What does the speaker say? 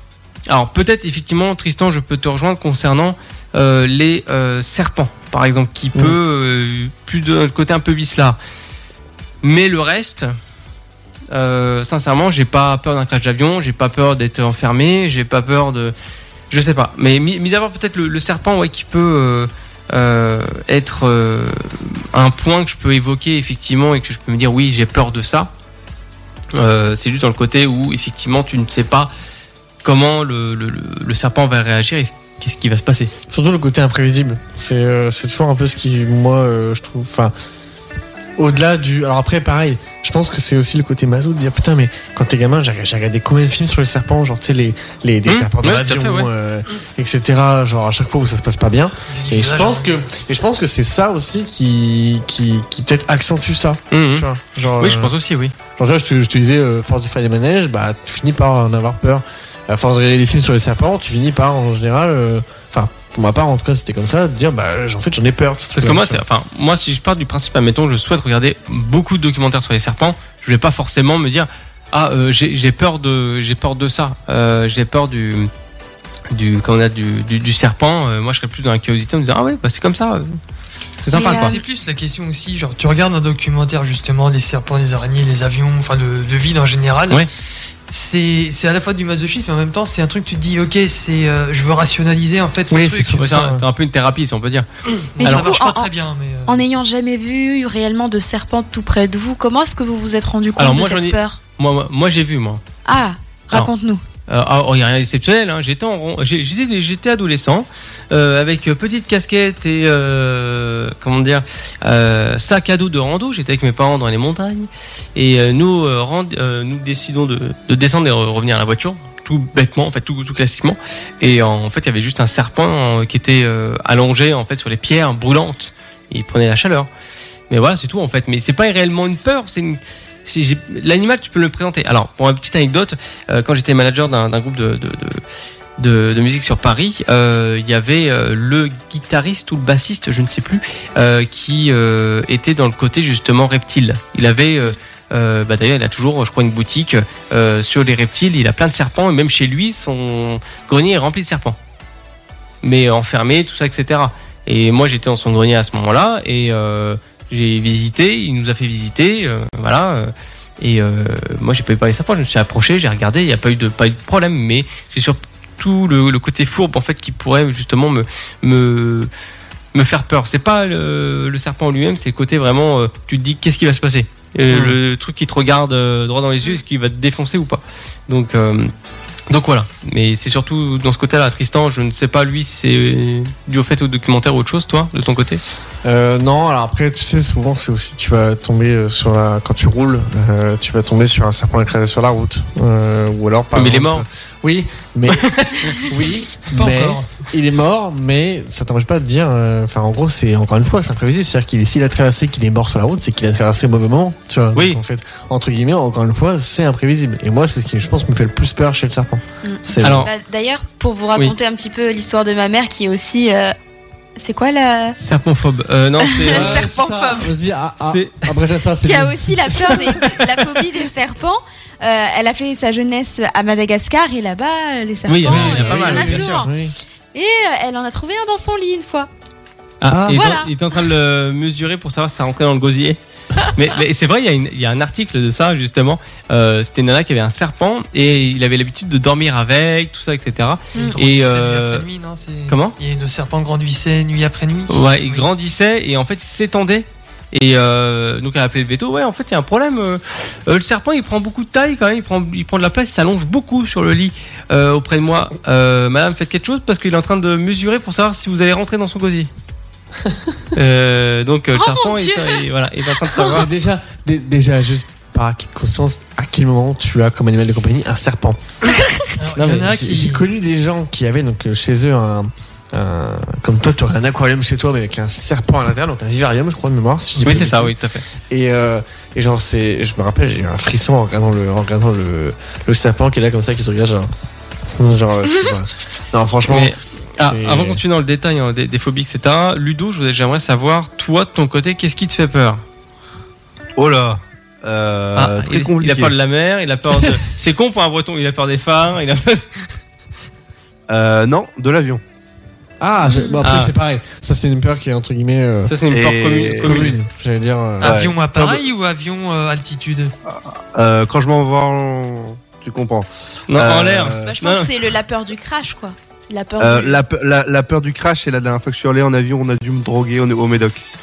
Alors, peut-être, effectivement, Tristan, je peux te rejoindre concernant euh, les euh, serpents, par exemple, qui peut euh, plus de le côté un peu vicelard. Mais le reste, euh, sincèrement, j'ai pas peur d'un crash d'avion, j'ai pas peur d'être enfermé, j'ai pas peur de, je sais pas. Mais mi- mis à part peut-être le, le serpent, ouais, qui peut euh, euh, être euh, un point que je peux évoquer effectivement et que je peux me dire oui, j'ai peur de ça. Euh, c'est juste dans le côté où effectivement tu ne sais pas comment le, le- le- le serpent va réagir et qu'est-ce qui va se passer. Surtout le côté imprévisible. C'est euh, c'est toujours un peu ce qui, moi, euh, je trouve. Enfin, au-delà du. Alors après, pareil, je pense que c'est aussi le côté maso de dire putain, mais quand t'es gamin, j'ai j'ai regardé combien de films sur les serpents, genre, tu sais, les, les, des Mmh, serpents dans ouais, tout à l'avion, fait, ouais. euh, etc. Genre, à chaque fois où ça se passe pas bien. Et je pense que, et je pense que c'est ça aussi qui, qui, qui peut-être accentue ça. Mhm. Tu vois, genre, Oui, je euh, pense aussi, oui. Genre, tu vois, je te, je te disais, euh, force de faire des manèges, bah, tu finis par en avoir peur. À force de regarder des films sur les serpents, tu finis par, en général, euh, enfin, pour ma part, en tout cas, c'était comme ça, de dire, bah, en fait, j'en ai peur. Parce que moi, c'est, enfin, moi, si je pars du principe, admettons, que je souhaite regarder beaucoup de documentaires sur les serpents, je vais pas forcément me dire, ah, euh, j'ai, j'ai peur de, j'ai peur de ça, Euh, j'ai peur du, du, comment on a, du, du, du serpent. Euh, moi, je serais plus dans la curiosité en me disant, ah ouais, bah, c'est comme ça, euh, c'est sympa, Mais, quoi. euh, C'est plus la question aussi, genre tu regardes un documentaire justement des serpents, des araignées, les avions, enfin le, le vide en général. Ouais. C'est c'est à la fois du masochisme, mais en même temps c'est un truc tu te dis ok c'est euh, je veux rationaliser en fait. Oui, le c'est truc. surtout Ouais, c'est un, ça. c'est un peu une thérapie, si on peut dire. Mais ça du coup, marche pas en- en- très bien, mais euh, En n'ayant jamais vu réellement de serpent tout près de vous, comment est-ce que vous vous êtes rendu compte Alors, de moi, j'en cette ai- peur Moi, moi, moi, j'ai vu, moi. Ah, raconte-nous. Euh, ah, oh, y a rien d'exceptionnel. hein. J'étais, en rond- j'ai- j'étais, j'étais adolescent euh, avec euh, petite casquette et euh, comment dire euh, sac à dos de rando. J'étais avec mes parents dans les montagnes et euh, nous euh, rend- euh, nous décidons de, de descendre et re- revenir à la voiture tout bêtement en fait tout, tout classiquement et en, fait il y avait juste un serpent euh, qui était euh, allongé en fait sur les pierres brûlantes. Il prenait la chaleur. Mais voilà c'est tout en fait. Mais c'est pas réellement une peur. C'est une c'est- j'ai- L'animal, tu peux le présenter. Alors, pour une petite anecdote, euh, quand j'étais manager d'un d'un groupe de, de, de- de- de musique sur Paris, euh, il y avait euh, le guitariste ou le bassiste, je ne sais plus, euh, qui euh, était dans le côté justement reptile. Il avait, euh, euh, bah, d'ailleurs, il a toujours, je crois, une boutique euh, sur les reptiles. Il a plein de serpents et même chez lui, son grenier est rempli de serpents, mais enfermé, tout ça, etc. Et moi, j'étais dans son grenier à ce moment-là et euh, j'ai visité. Il nous a fait visiter, euh, voilà. euh, et euh, moi, j'ai pas eu peur des serpents. Je me suis approché, j'ai regardé. Il n'y a pas eu de pas eu de problème, mais c'est surtout le, le côté fourbe en fait qui pourrait justement me me me faire peur. C'est pas le, le serpent en lui-même, c'est le côté vraiment. euh, tu te dis qu'est-ce qui va se passer. Euh, Mm. Le truc qui te regarde euh, droit dans les yeux, est-ce qu'il va te défoncer ou pas Donc euh, donc voilà. Mais c'est surtout dans ce côté-là, Tristan. Je ne sais pas lui, si c'est dû au fait au documentaire ou autre chose, toi, de ton côté. Euh, non, alors après, tu sais, souvent, c'est aussi, tu vas tomber euh, sur la. Quand tu roules, euh, tu vas tomber sur un serpent écrasé sur la route. Euh, ou alors, par Ah, Mais il est exemple- mort. Oui, mais. oui, pas mais- encore. Il est mort, mais ça t'empêche pas de dire. euh, Enfin, en gros, c'est encore une fois, c'est imprévisible. C'est-à-dire qu'il est- s'il a traversé, qu'il est mort sur la route, c'est qu'il a traversé au mauvais moment. Tu vois. Oui. Donc, en fait, entre guillemets, encore une fois, c'est imprévisible. Et moi, c'est ce qui, je pense, me fait le plus peur chez le serpent. Mm. C'est Alors- Bah, D'ailleurs, pour vous raconter un petit peu l'histoire de ma mère qui est aussi. euh, C'est quoi la. Serpentphobe. Euh, non, c'est. Euh, serpentphobe. ça, Vas-y, ah, ah, c'est- après j'ai ça, c'est. qui a bon. aussi la peur des, la phobie des serpents. Euh, elle a fait sa jeunesse à Madagascar et là-bas, les serpents, Oui, il y en a- il y en a pas euh, mal, en a bien souvent. Oui. Et euh, elle en a trouvé un dans son lit une fois. Ah, Ah. il est en- Voilà. il est en train de le mesurer pour savoir si ça rentrait dans le gosier. mais mais c'est vrai, il y, a une- il y a un article de ça, justement. Euh, C'était une nana qui avait un serpent et il avait l'habitude de dormir avec, tout ça, etc. Et euh, comment Il y a le serpent grande nuit après nuit. Ouais, il Oui. grandissait et en fait, il s'étendait Et euh, donc elle a appelé le veto. Ouais, en fait, il y a un problème. euh, euh, le serpent, il prend beaucoup de taille quand même. Il prend, il prend de la place. Il s'allonge beaucoup sur le lit euh, auprès de moi. Euh, Madame, faites quelque chose parce qu'il est en train de mesurer pour savoir si vous allez rentrer dans son gosier. Euh, donc euh, le Oh serpent mon est, Dieu est- voilà, est en train de Ça savoir. déjà, dé- déjà, juste par acquis de conscience, à quel moment tu as comme animal de compagnie un serpent Alors, Non, il y en mais a un j'ai- qui- J'ai connu des gens qui avaient donc euh, chez eux un. un- comme toi, tu aurais un aquarium chez toi, mais avec un serpent à l'intérieur, donc un vivarium, je crois, de mémoire. Si je dis pas Oui, de c'est ça, bêtises. oui, tout à fait. Et, euh, et genre, c'est, je me rappelle, j'ai eu un frisson en regardant le, en regardant le, le serpent qui est là comme ça, qui se regarde genre. genre euh, c'est pas- non, franchement. Mais- ah, c'est- avant de continuer dans le détail hein, des, des phobies, etc., Ludo, je voudrais- j'aimerais savoir, toi, de ton côté, qu'est-ce qui te fait peur Oh là euh, Ah, Très il, compliqué. il a peur de la mer, il a peur de. c'est con pour un breton, il a peur des phares, il a peur. Euh, non, de l'avion. Ah, je- bon, après, Ah. c'est pareil. Ça, c'est une peur qui est entre guillemets. euh, Ça, c'est une Et- peur commune. commune. commune. J'allais dire. euh, Ah. Avion appareil ou avion euh, altitude Euh, quand je m'en vais, en- tu comprends. Non, en Euh, l'air. Bah, je non. pense que c'est le- la peur du crash, quoi. C'est la Ah, peur Euh, du... la, pe- la- la peur du crash, et la dernière fois que je suis allé en avion, on a dû me droguer au, au Médoc.